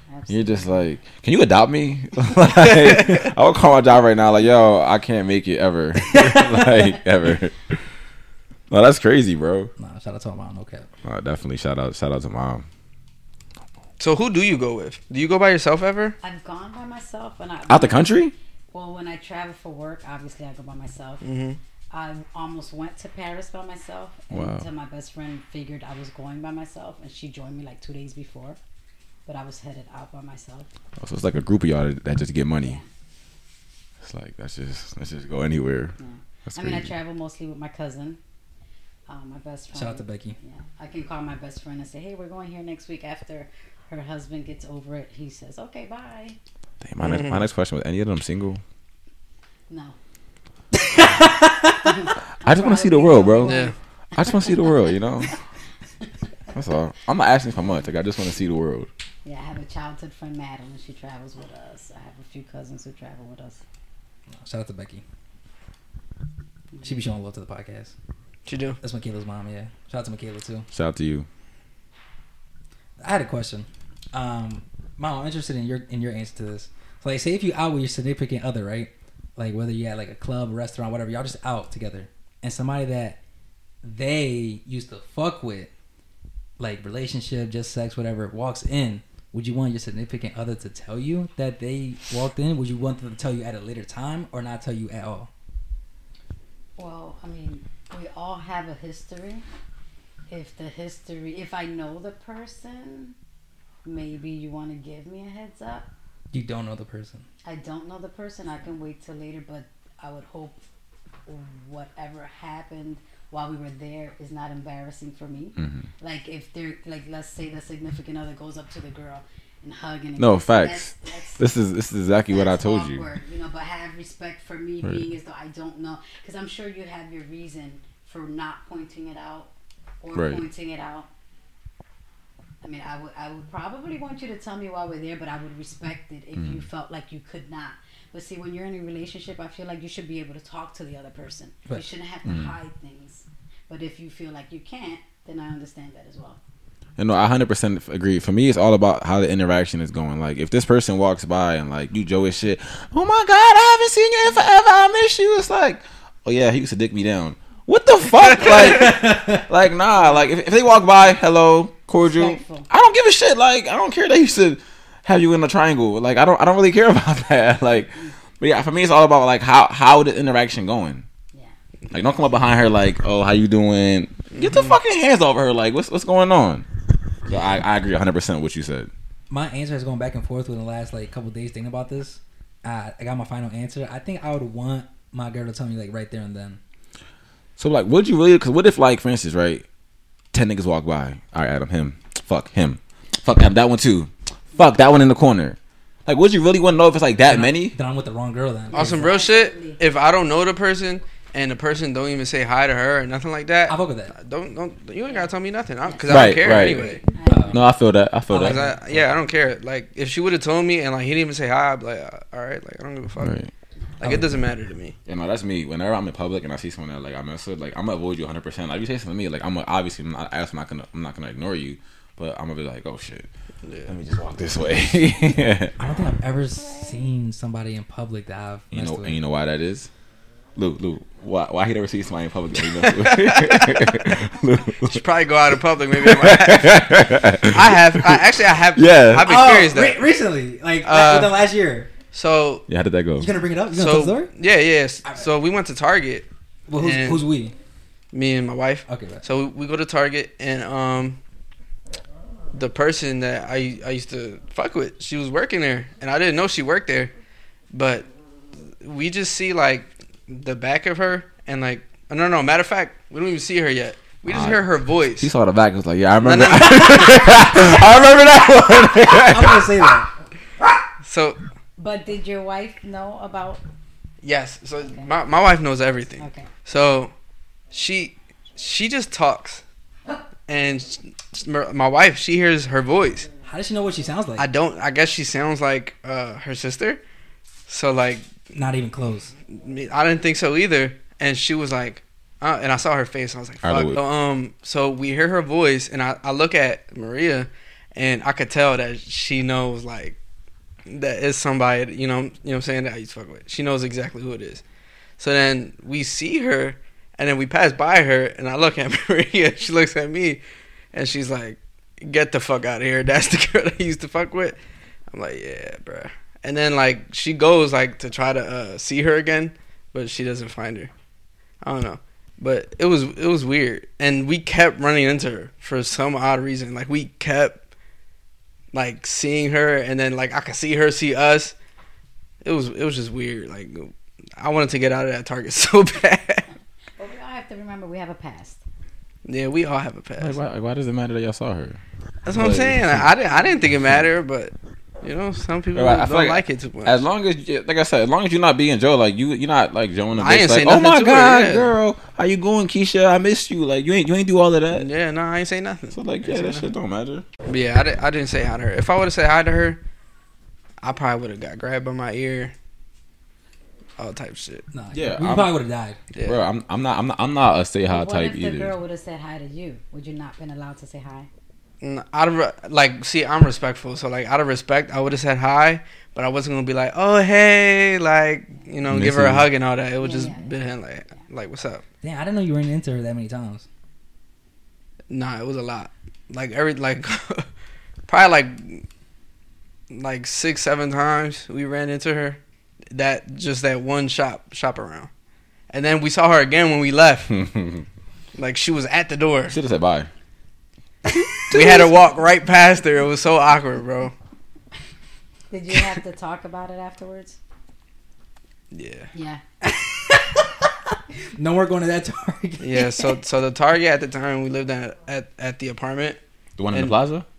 absolutely. You're just like, can you adopt me? like, I would call my job right now. Like, yo, I can't make it ever. like ever. No, that's crazy, bro. Nah, shout out to my mom. No cap. Uh, definitely shout out, shout out to mom. So who do you go with? Do you go by yourself ever? I've gone by myself, and I Out the country? Well, when I travel for work, obviously I go by myself. Mm-hmm. Mhm. I almost went to Paris by myself Wow. until my best friend figured I was going by myself, and she joined me like two days before. But I was headed out by myself. Oh, so it's like a group of y'all that, that just get money. Yeah. It's like let's just let's just go anywhere. Yeah. That's I crazy. mean, I travel mostly with my cousin, um, my best friend. Shout out to Becky. Yeah, I can call my best friend and say, "Hey, we're going here next week." After her husband gets over it, he says, "Okay, bye." Damn, my, next, my next question was: Any of them single? No, I just want to see the world, bro. Yeah. I just want to see the world. You know. That's all. I'm not asking for much. Like I just want to see the world. yeah, I have a childhood friend, Madeline. She travels with us. I have a few cousins who travel with us. Nah, shout out to Becky. She be showing love to the podcast. What you do? That's Michaela's mom. Yeah. Shout out to Michaela too. Shout out to you. I had a question. Um, mom, I'm interested in your in your answer to this. So like, say if you out with your significant other, right? Like whether you at like a club, restaurant, whatever, y'all just out together, and somebody that they used to fuck with, like relationship, just sex, whatever, walks in. Would you want your significant other to tell you that they walked in? Would you want them to tell you at a later time or not tell you at all? Well, I mean, we all have a history. If the history, if I know the person, maybe you want to give me a heads up. You don't know the person. I don't know the person, I can wait till later, but I would hope whatever happened while we were there is not embarrassing for me. Hmm. Like, if they're, like, let's say the significant other goes up to the girl and hugging and No kissing, facts. that's- that's- This is this is exactly what I that's told you. awkward, you. know, but have respect for me being as though I don't know, because I'm sure you have your reason for not pointing it out or Right. pointing it out. I mean, I would I would probably want you to tell me why we're there, but I would respect it if Mm. you felt like you could not. But see, when you're in a relationship, I feel like you should be able to talk to the other person. You Right. shouldn't have to Mm. hide things. But if you feel like you can't, then I understand that as well. And no, I hundred percent agree. For me, it's all about how the interaction is going. Like, if this person walks by and like you Joe is shit, oh my god, I haven't seen you in forever. I miss you. It's like, oh yeah, he used to dick me down. What the fuck? like, like nah. Like if, if they walk by, hello, cordial. Respectful. I don't give a shit. Like I don't care they used to have you in a triangle. Like I don't. I don't really care about that. Like, but yeah, for me, it's all about like how how the interaction going. Yeah. Like, don't come up behind her like, oh, how you doing? Get the fucking hands off her. Like, what's what's going on? So I, I agree 100 percent with what you said. my answer has gone back and forth within the last like couple days thinking about this. I, I got my final answer. I think I would want my girl to tell me like right there and then. So like, would you really? Because what if like, for instance, right? Ten niggas walk by. All right, Adam, him. Fuck him. Fuck Adam. That one too. Fuck that one in the corner. Like, would you really want to know if it's like that Then I- many? Then I'm with the wrong girl then. On some real shit, if I don't know the person and the person don't even say hi to her or nothing like that, I fuck with that. don't don't you ain't gotta tell me nothing because I Right, don't care right. anyway. I- No, I feel that. I feel I like that. 'Cause I- yeah, I don't care. Like if she would have told me and like he didn't even say hi, I'd be like, uh, all right, like I don't give a fuck. Right. Like it doesn't matter to me. You know, that's me. Whenever I'm in public and I see someone that like I mess with, like I'm gonna avoid you 100. percent Like you say something to me, like I'm gonna- obviously I'm not, I'm not gonna I'm not gonna ignore you, but I'm gonna be like, oh shit, let me just walk this way. I don't think I've ever seen somebody in public that I've You messed know, with. and you know why that is? Lou, Lou, why, why he never sees somebody in public that he messed with? Lou. Should probably go out in public. Maybe I, might- I have. I actually I have. Yeah. I've oh, experienced that. re- recently, like Uh, within the last year. So Yeah, how did that go? You gonna bring it up? You gonna tell the so story? yeah, yeah. s- So we went to Target, Well, who's, and- who's we? me and my wife. Okay, right. So we go to Target and um the person that I I used to fuck with, she was working there and I didn't know she worked there. But we just see like the back of her and like oh, no no matter of fact, we don't even see her yet. We just Ah. hear her She voice. saw the back and was like, yeah, I remember. No, no, I remember that I'm gonna say that. So But did your wife know about? yes, so my my wife knows everything. Okay. So she she just talks. And sh- my wife, she hears her voice. How does she know what she sounds like? I don't. I guess she sounds like uh, her sister. So like, Not even close. me- I didn't think so either. And she was like, uh, and I saw her face, and I was like, I fuck. know it. So, um, so we hear her voice, and I, I look at Maria, and I could tell that she knows like that is somebody. You know, you know, what I'm saying that I used to fuck with. She knows exactly who it is. So then we see her, and then we pass by her, and I look at Maria. She looks at me, and she's like, "Get the fuck out of here! That's the girl that I used to fuck with." I'm like, "Yeah, bruh. And then like she goes like to try to uh, see her again, but she doesn't find her. I don't know, but it was it was weird, and we kept running into her for some odd reason. Like we kept like seeing her, and then like I could see her see us. It was it was just weird. Like I wanted to get out of that Target so bad. But we all have to remember we have a past. yeah, we all have a one. past. why, why does it matter that y'all saw her? That's what I'm saying. I, I didn't I didn't think it mattered, but you know some people Right, I don't feel like, like- it too much. As long as, you- like I said, as long as you're not being Joe, like you, you're not like Joe in the I bitch, ain't like, say oh nothing my to her, god, yeah. girl, how you going, Keisha? I miss you. Like you ain't, you ain't do all of that. yeah, no, I ain't say nothing. So like, yeah, that shit don't matter. But yeah, I, di- I didn't say hi to her. If I would have said hi to her, I probably would have got grabbed by my ear, all type of shit. Nah, Yeah, we I'm- probably would have died. Yeah. Bro, I'm, I'm not, I'm not, I'm not a say hi But what type if either. the girl would have said hi to you? Would you not been allowed to say hi? N- Out of re- like, see, I'm respectful, so like, out of respect, I would have said hi, but I wasn't gonna be like, oh hey, like, you know, give her a Missing. hug and all that. It would Yeah, just yeah, yeah. been like, like, what's up? Damn, I didn't know you ran into her that many times. Nah, it was a lot. Like every like, probably like, like six seven times we ran into her. That just that one shop shop around, and then we saw her again when we left. Like she was at the door. Should have said bye. We had to walk right past her. It was so awkward, bro. Did you have to talk about it afterwards? Yeah. Yeah. No, we're going to that target. Yeah. So so the Target at the time we lived at at, at the apartment. The one in And- the plaza.